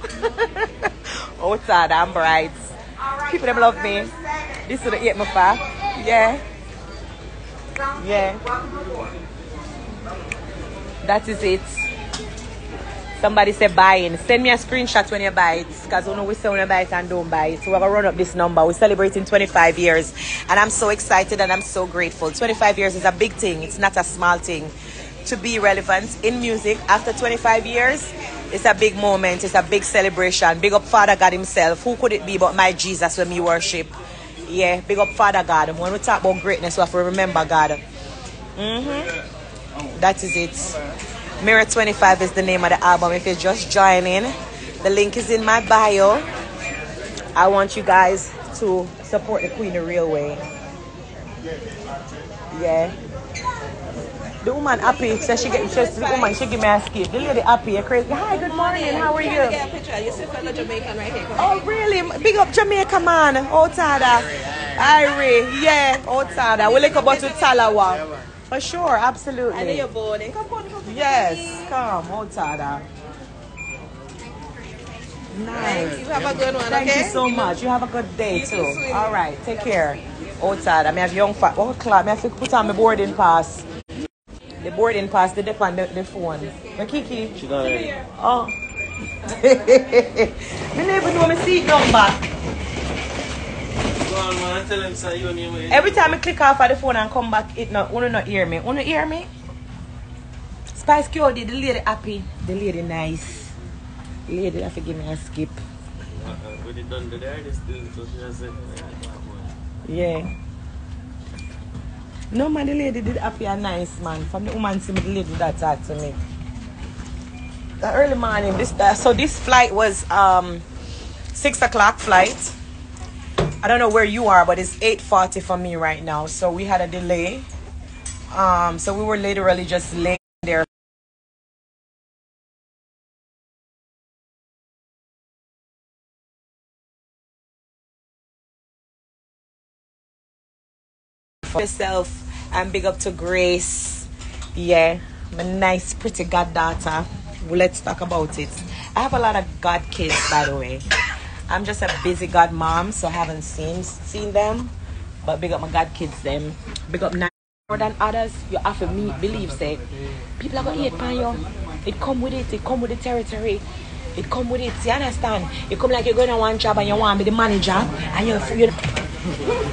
Outside, I'm bright. People them love me. This is the ate my. Yeah. Yeah. That is it. Somebody said buying. Send me a screenshot when you buy it. Because we know we say when you buy it and don't buy it. So we're going to run up this number. We're celebrating 25 years. And I'm so excited and I'm so grateful. 25 years is a big thing. It's not a small thing. To be relevant in music after 25 years, it's a big moment. It's a big celebration. Big up Father God himself. Who could it be but my Jesus when we worship? Yeah, big up Father God. When we talk about greatness, we have to remember God. Mm-hmm. That is it. Mirror 25 is the name of the album. If you're just joining, the link is in my bio. I want you guys to support the Queen the real way. Yeah. The woman happy. So she get just the woman. She give me a skip. The lady happy. Crazy. Hi. Good morning. How are you? Get a picture. You see Jamaican right here. Oh really? Big up Jamaica man. Outside. Irie. Yeah. Outside. We like about to Talawa. For sure. Absolutely. I know you're boarding. Come on, come on. Yes. Come. Outside. Nice. You have a good one, Thank okay? you so much. You have a good day You too. too, sweetie. All right, take care. Oh, Outside, I may have young fat. What oh, clock? I have to put on my boarding pass. The boarding pass, the dip on the, the phone. The Kiki. She done it. Oh. me never know my seat number. Go on, man. Tell him, say, you and you. Every time I click off of the phone and come back, it not. Wanna not hear me? Wanna hear me? Spice Cody, the lady happy, the lady nice. Lady have to give me a skip. Yeah. No man, the lady did happy and nice man. From the woman see me, the lady that talk to me. The early morning, this uh, so this flight was um six o'clock flight. I don't know where you are, but it's eight forty for me right now. So we had a delay. Um, so we were literally just laying for yourself and big up to Grace. Yeah, my nice, pretty goddaughter. Let's talk about it. I have a lot of god kids, by the way. I'm just a busy god mom, so I haven't seen seen them. But big up my god kids, them. Big up now more than others. You have to meet, believe, say people are gonna upon you. It come with it. It come with the territory. It come with it. You understand? You come like you're going to one job and you want to be the manager, and you you.